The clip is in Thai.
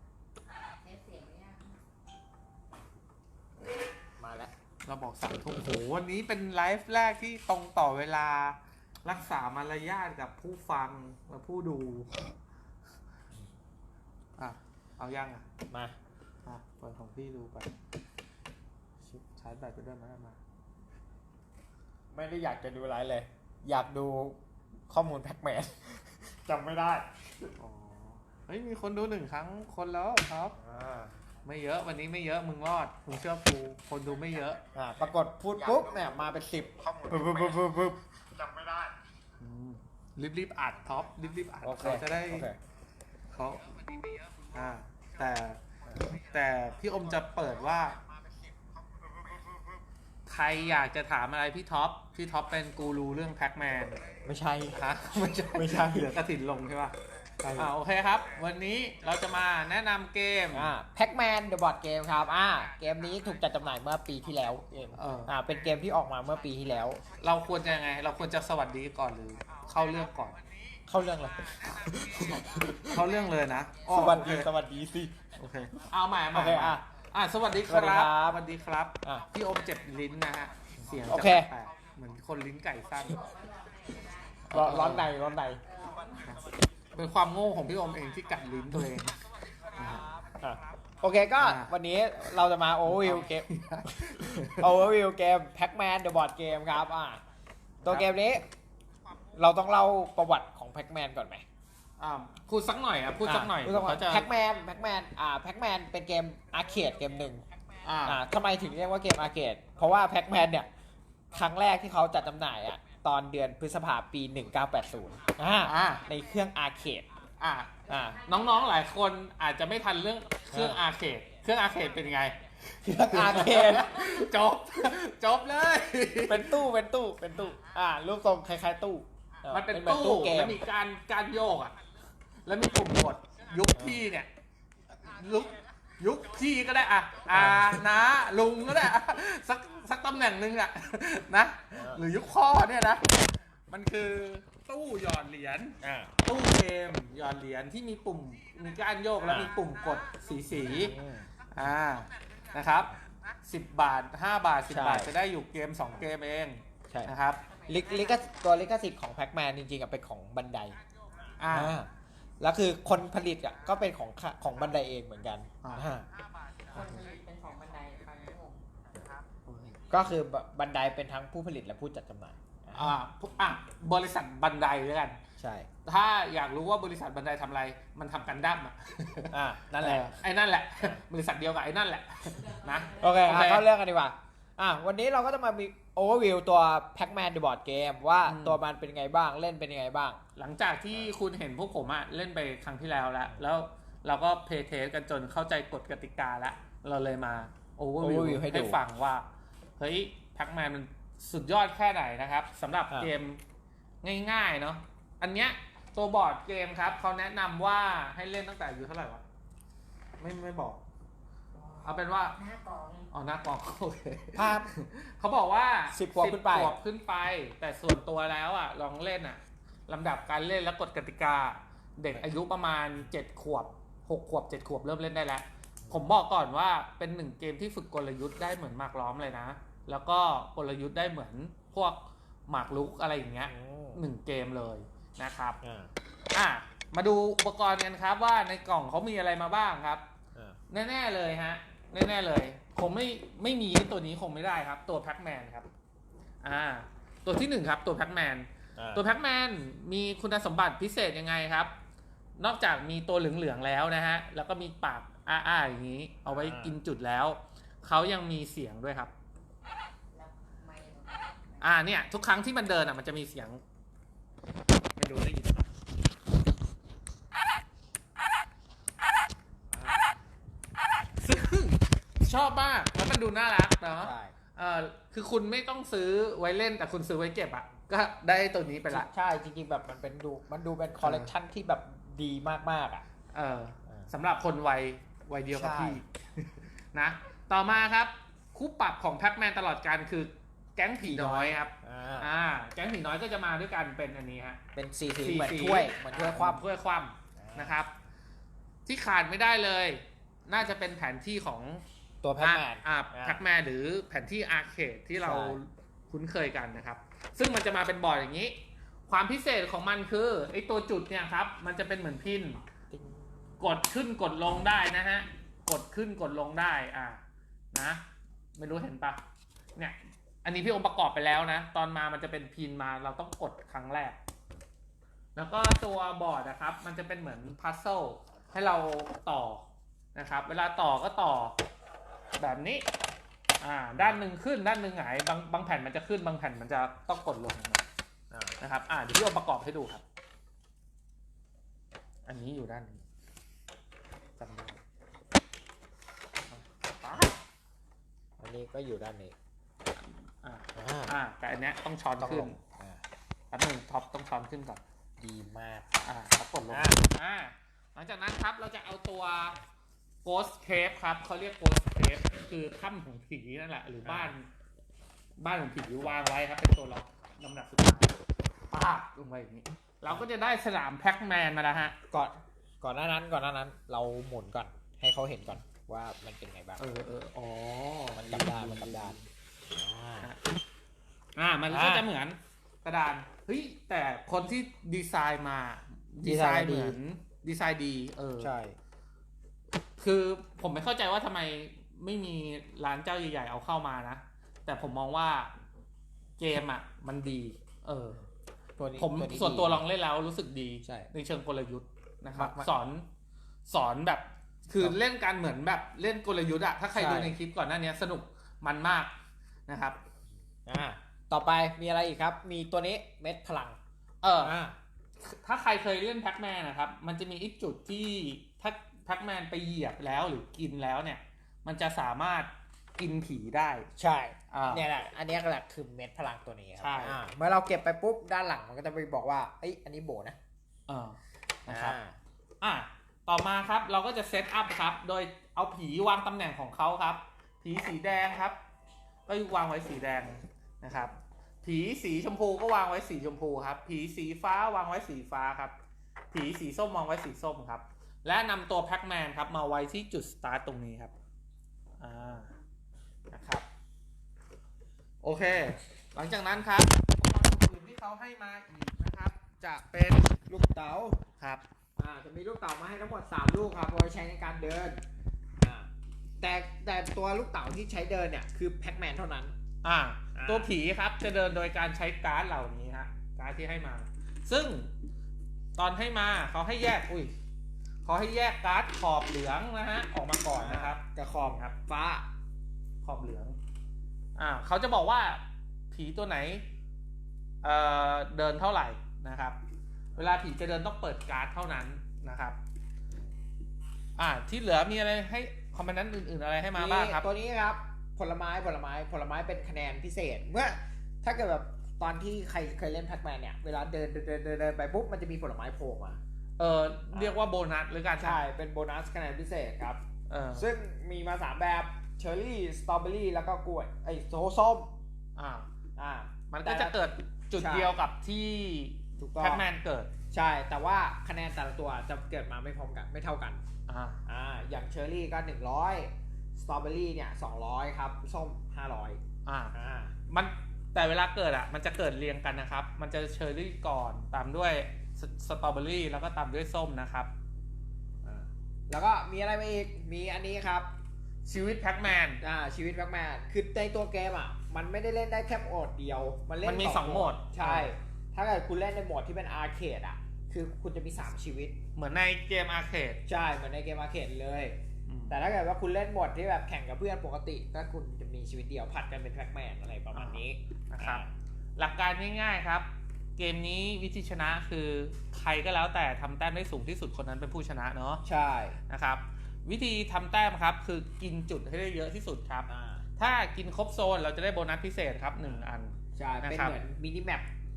เทสเสียงไม่ยากมาแล้ว เราบอกสามทุ่มโอ้โหวันนี้เป็นไลฟ์แรกที่ตรงต่อเวลารักษามารยาทกับผู้ฟังและผู้ดู อะ เอายังอะ มาอะเปิดของพี่ดูไปชิปชาร์จแบตไปด้วยไหมมา ไม่ได้อยากจะดูไลฟ์เลย อยากดูข้อมูลแพ็กแมน จำไม่ได้อ๋อเฮ้ยมีคนดูหนึ่งครั้งคนแล้วครับ อ่าไม่ไม่เยอะวันนี้ไม่เยอะมึงรอดมึงเชื่อกูคนดูไม่เยอะอ่าปรากฏพูดปุ๊บเนี่ยมาเป็นสิบปุ๊บปุ๊บปุ๊บปุ๊บปุ๊บรีบรีบๆอัดท็อปรีบรีบๆอัดโอเคเขาจะได้โอเคเขาอ่าแต่แต่พี่อมจะเปิดว่าใค รอยากจะถามอะไรพี่ท็อป พี่ท็อปเป็นกูรูเรื่องแพ็กแมนไม่ใช่ ฮะไม่ใช่ไม่ใช่ เหลือกระถินลงใช่ป่ะใช่อ่าโอเคครับ วันนี้เราจะมาแนะนำเกม อ่าแพ็กแมนเดอะบอร์ดเกมครับอ่าเกมนี้ถูกจัดจำหน่ายเมื่อปีที่แล้วเองเอออ่าเป็นเกมที่ออกมาเมื่อปีที่แล้ว เราควรจะยังไง เราควรจะสวัสดีก่อนหรือ เข้าเรื่องก่อน เข้าเรื่องเลยเข้าเรื่องเลยนะอ๋อสวัสดีโอเคสวัสดีสิโอเคเอาใหม่เอาใหม่โอเคอะ อะสวัสดีคสวัสดีรับครับสวัสดีครับอะพี่อมเจ็บลิ้นนะฮะเสียงโอจะเคแปลกๆเหมือนคนลิ้นไก่สั้นร้อนร้อนในร้อนในเป็นความโง่ของพี่อมเองที่กัดลิ้นตัวเองนะฮะ อะโอเคก็อะ วันนี้เราจะมาโอเวอร์วิวเกม โอเวอร์วิวเกมแพ็กแมนเดอะบอร์ดเกมครับอ่าตัวเกมนี้ เราต้องเล่าประวัติของแพ็กแมนก่อนไหม อะพูดสักหน่อยอะพูดสักหน่อยพูดสักหน่อยเขาจะแพ็กแมนแพ็กแมนอ่าแพ็กแมนเป็นเกมอาร์เคดเกมหนึ่งอ่าอ่าทำไมถึงเรียกว่าเกมอาร์เคดเพราะว่าแพ็กแมนเนี่ยครั้งแรกที่เขาจัดจำหน่ายอะตอนเดือนพฤษภาปี 1980อ่าอ่าในเครื่องอาร์เคดอ่าอ่าน้องๆหลายคนอาจจะไม่ทันเรื่องเครื่องอาร์เคดเครื่องอาร์เคดเป็นยังไงเครื่องอาร์เคดจบจบเลย เป็นตู้เป็นตู้เป็นตู้ อ่ารูปทรงคล้ายๆตู้ออมันเป็นหมือตู้เกแล้มวมีการการโยกอะ แล้วมีปุ่มกดยุคพี่เนี่ยยุคยุคพี่ก็ได้อะอานะลุงก็ได้อะสักสักตำแหน่งหนึ่งอะนะหรือยุคพ่อเนี่ยนะ มันคือตู้หยอดเหรียญอ่าตู้เกมหยอดเหรียญที่มีปุ่มมีการโยกแล้วมีปุ่มกดสีสีๆอ่านะครับ10บาท5บาท10ใช่บาทจะได้อยู่เกม2เกมเองใช่นะครับ ลิลิขตัวลิขสิทธิ์ของแพ็กแมนจริงๆอะเป็นของบันไดอ่าอ่า แล้วคือคนผลิตอะก็เป็นของค่าของบันไดเองเหมือนกันอ่า อ่าคนผลิตเป็นของบันไดฟังไม่งงก็คือบันไดเป็นทั้งผู้ผลิตและผู้จัดจำหน่ายอ่าอะบริษัทบันไดแล้วกัน ใช่ถ้าอยากรู้ว่าบริษัทบันไดทำอะไร มันทำกันดั้มอะอ่านั่นแหละ เออไอ้นั่นแหละ บริษัทเดียวกับไอ้นั่นแหละนะ โอเคโออะเค เข้าเรื่องกันดีกว่า อะวันนี้เราก็จะมามีโอเวอร์วิวตัวแพ็กแมนเดอะบอร์ดเกมว่าอืม ตัวมันเป็นไงบ้างเล่นเป็นยังไงบ้าง หลังจากที่คุณเห็นพวกผมอะเล่นไปครั้งที่แล้วแล้ว แล้วเราก็เพย์เทสกันจนเข้าใจกฎกติกาแล้ว เราเลยมาโอเวอร์วิว overview ให้ดูให้ฟังว่า เฮ้ยแพ็กแมนมันสุดยอดแค่ไหนนะครับสำหรับอะ เกมง่ายๆเนาะอันเนี้ยตัวบอร์ดเกมครับ เขาแนะนำว่าให้เล่นตั้งแต่อายุเท่าไหร่วะ ไม่ไม่บอก เอาเป็นว่าหน้ากองอ๋อหน้ากล่องโอเคภาพ เขาบอกว่าสิบขวบขึ้นไป ขวบขึ้นไป แต่ส่วนตัวแล้วอะลองเล่นอะลำดับการเล่นและกฎกติกา เด็กอายุประมาณ7ขวบ6ขวบ7ขวบเริ่มเล่นได้แล้ว ผมบอกก่อนว่าเป็นหนึ่งเกมที่ฝึกกลยุทธ์ได้เหมือนหมากล้อมเลยนะ แล้วก็กลยุทธ์ได้เหมือนพวกหมากลุกอะไรอย่างเงี้ยหนึ่งเกมเลยนะครับอ่าอะมาดูอุปกรณ์กันครับว่าในกล่องเขามีอะไรมาบ้างครับ อ่า แน่ ๆ เลยฮะ แน่ๆเลย คงไม่ไม่มีตัวนี้คงไม่ได้ครับ ตัวแพ็กแมนครับ อ่า ตัวที่หนึ่งครับ ตัวแพ็กแมนอ่าตัวแพ็กแมนมีคุณสมบัติพิเศษยังไงครับ นอกจากมีตัวเหลืองๆแล้วนะฮะ แล้วก็มีปากอ้าๆอย่างนี้ เอาไว้กินจุดแล้ว เขายังมีเสียงด้วยครับแล้วไม่อ่าเนี่ย ทุกครั้งที่มันเดินอะ มันจะมีเสียง ไม่รู้ได้ยินหรือเปล่าซึ่งชอบมากแล้วมัน ดูน่ารักเนาะใช่เออคือคุณไม่ต้องซื้อไว้เล่นแต่คุณซื้อไว้เก็บอะ ก็ได้ตัวนี้ไปละ ใช่จริงๆแบบมันเป็นดูมันดูเป็นคอลเลกชันที่แบบดีมากๆอะ เออเออสำหรับคนวัยวัยเดียวกับใช่พี่ นะ ต่อมาครับ คู่ปรับของแพ็กแมนตลอดการคือก๊งผีน้อยครับอ่าอ่า แก๊งผีน้อยก็จะมาด้วยกันเป็นอันนี้ฮะ เป็นสีสีสี่เหมือนสีถ้วยเหมือนถ้วยคว่ำถ้วยคว่ำนะครับ ที่ขาดไม่ได้เลย น่าจะเป็นแผนที่ของ ตัวแพทแมนอ่าอ่าแพ็กแมนหรือแผนที่อาร์เคดที่เราใช่คุ้นเคยกันนะครับ ซึ่งมันจะมาเป็นบอร์ดอย่างนี้ ความพิเศษของมันคือไอ้ตัวจุดเนี่ยครับ มันจะเป็นเหมือนพินติ๊งกดขึ้นกดลงได้นะฮะ กดขึ้นกดลงได้อ่านะ ไม่รู้เห็นปะเนี่ยอันนี้พี่องค์ประกอบไปแล้วนะ ตอนมามันจะเป็นพินมาเราต้องกดครั้งแรก แล้วก็ตัวบอร์ดนะครับ มันจะเป็นเหมือนพัซเซิลให้เราต่อนะครับ เวลาต่อก็ต่อ แบบนี้ อ่า ด้านหนึ่งขึ้นด้านหนึ่งหงายบางบางแผ่นมันจะขึ้นบางแผ่นมันจะต้องกดลงอ่านะครับ อ่าเดี๋ยวพี่องค์ประกอบให้ดูครับ อันนี้อยู่ด้านนี้จำได้อ่าอันนี้ก็อยู่ด้านนี้อ่าอ่าอ่าแต่อันเนี้ยต้องช้อนต้องขึ้ลนงอ่าแป๊บหนึงท็อปต้องช้อนขึ้นก่อนดีมาก อ่าแล้วกดลง อ่าอ่าหลังจากนั้นครับเราจะเอาตัว ghost cave ครับเขาเรียก ghost cave คือถ้ำของผีนั่นแหละ หรือบ้าน บ้านของผีวางไว้ครับ เป็นตัวล็อกลำดับสุดท้ายปาบลงไปอย่างนี้ เราก็จะได้สนามแพ็กแมนมาแล้วฮะ ก่อนก่อนหน้านั้นก่อนหน้านั้น เราหมุนก่อน ให้เขาเห็นก่อนว่ามันเป็นไงบ้างเออเอออ๋อมันกลับด้านมันกลับด้านอ่าอ่ามันอ่าก็จะเหมือนกระดานเฮ้ยแต่คนที่ดีไซน์มา ดีไซน์เหมือนดีไซน์ดี เออใช่ คือผมไม่เข้าใจว่าทำไมไม่มีร้านเจ้าใหญ่ๆเอาเข้ามานะ แต่ผมมองว่าเกมอะ มันดี เออตัวนี้ผมนี้ส่วนตัวดีลองเล่นแล้วรู้สึกดีใช่ในเชิงกลยุทธ์นะครับมากๆสอนสอนแบบ คือครับเล่นการเหมือนแบบเล่นกลยุทธ์อะถ้าใครใช่ดูในคลิปก่อนหน้านี้สนุกมันมากนะครับ อ่า ต่อไปมีอะไรอีกครับ มีตัวนี้เม็ดพลัง เอออ่าถ้าใครเคยเล่นแพ็กแมนนะครับ มันจะมีอีกจุดที่ถ้าแพ็กแมนไปเหยียบแล้วหรือกินแล้วเนี่ย มันจะสามารถกินผีได้ ใช่อ่าเนี่ยแหละอันเนี้ยก็แหละคือเม็ดพลังตัวนี้ครัใช่ อ่าเมื่อเราเก็บไปปุ๊บด้านหลังมันก็จะไปบอกว่าเอ้ยอันนี้โบนะเออนะครับ อ่าอะต่อมาครับเราก็จะเซตอัพครับ โดยเอาผีวางตำแหน่งของเขาครับ ผีสีแดงครับ ก็วางไว้สีแดงนะครับ ผีสีชมพูก็วางไว้สีชมพูครับ ผีสีฟ้าวางไว้สีฟ้าครับ ผีสีส้มวางไว้สีส้มครับ และนำตัวแพ็กแมนครับมาไว้ที่จุดสตาร์ตตรงนี้ครับอ่านะครับโอเค หลังจากนั้นครับอุปกรณ์อื่นๆที่เขาให้มาอีกนะครับ จะเป็นลูกเต๋าครับอ่าจะมีลูกเต๋ามาให้ทั้งหมด 3 ลูกครับเอาไว้ใช้ในการเดินอ่าแต่แต่ตัวลูกเต๋าที่ใช้เดินเนี่ยคือแพ็กแมนเท่านั้น อ่า อ่า ตัวผีครับจะเดินโดยการใช้การ์ดเหล่านี้ฮะการ์ดที่ให้มา ซึ่งตอนให้มาเขาให้แยกอุ้ย เขาให้แยกการ์ดขอบเหลืองนะฮะออกมาก่อนนะครับกระขอบครับ ฟ้า ขอบเหลือง อ่าเขาจะบอกว่าผีตัวไหน เอ่อเดินเท่าไหร่นะครับ เวลาผีจะเดินต้องเปิดการ์ดเท่านั้นนะครับ อ่า ที่เหลือมีอะไรให้คอมเมนต์อื่น ๆ อะไรให้มาบ้างครับ ตัวนี้ครับ ผลไม้ผลไม้ผลไม้เป็นคะแนนพิเศษ เมื่อ ถ้าเกิดแบบตอนที่ใครเคยเล่นแพ็กแมนเนี่ย เวลาเดินเดินเดินเดินไปปุ๊บมันจะมีผลไม้โผล่มา เออเรียกว่าโบนัสหรือการใช่เป็นโบนัสคะแนนพิเศษครับเออซึ่งมีมา3แบบเชอร์รี่สตรอเบอรี่แล้วก็กล้วยไอ้โซส้มอ่าอ่ามันก็จะเกิดจุดใช่เดียวกับที่ถูกต้องแพ็กแมนเกิดใช่ แต่ว่าคะแนนแต่ละตัวจะเกิดมาไม่พร้อมกันไม่เท่ากันอ่าอ่าอย่างเชอร์รี่ก็100สตรอเบอรี่เนี่ย200ครับส้ม500อ่าอ่ามันแต่เวลาเกิดอะมันจะเกิดเรียงกันนะครับ มันจะเชอร์รี่ก่อนตามด้วย สสตรอเบอรี่แล้วก็ตามด้วยส้มนะครับอ่าแล้วก็มีอะไรมาอีก มีอันนี้ครับ ชีวิตแพ็กแมน อ่า ชีวิตแบ็กแมน คือในตัวเกมอะ มันไม่ได้เล่นได้แค่โหมดเดียว มันเล่นมันมีสองโหมด ใช่ ถ้าเกิดคุณเล่นในโหมดที่เป็นอาร์เคดอะ คือคุณจะมี 3 ชีวิต เหมือนในเกมอาร์เคด ใช่ เหมือนในเกมอาร์เคดเลยอืมแต่ถ้าเกิดว่าคุณเล่นโหมดที่แบบแข่งกับเพื่อนปกติ ก็คุณจะมีชีวิตเดียวผัดกันเป็นแบ็กแมนอะไรประมาณนี้นะครับอ่าหลักการง่ายๆครับ เกมนี้วิธีชนะคือใครก็แล้วแต่ทำแต้มได้สูงที่สุดคนนั้นเป็นผู้ชนะเนาะใช่นะครับ วิธีทำแต้มครับคือกินจุดให้ได้เยอะที่สุดครับอ่าถ้ากินครบโซนเราจะได้โบนัสพิเศษครับหนึ่งอันใช่เป็นนะครับเหมือนมินิแมป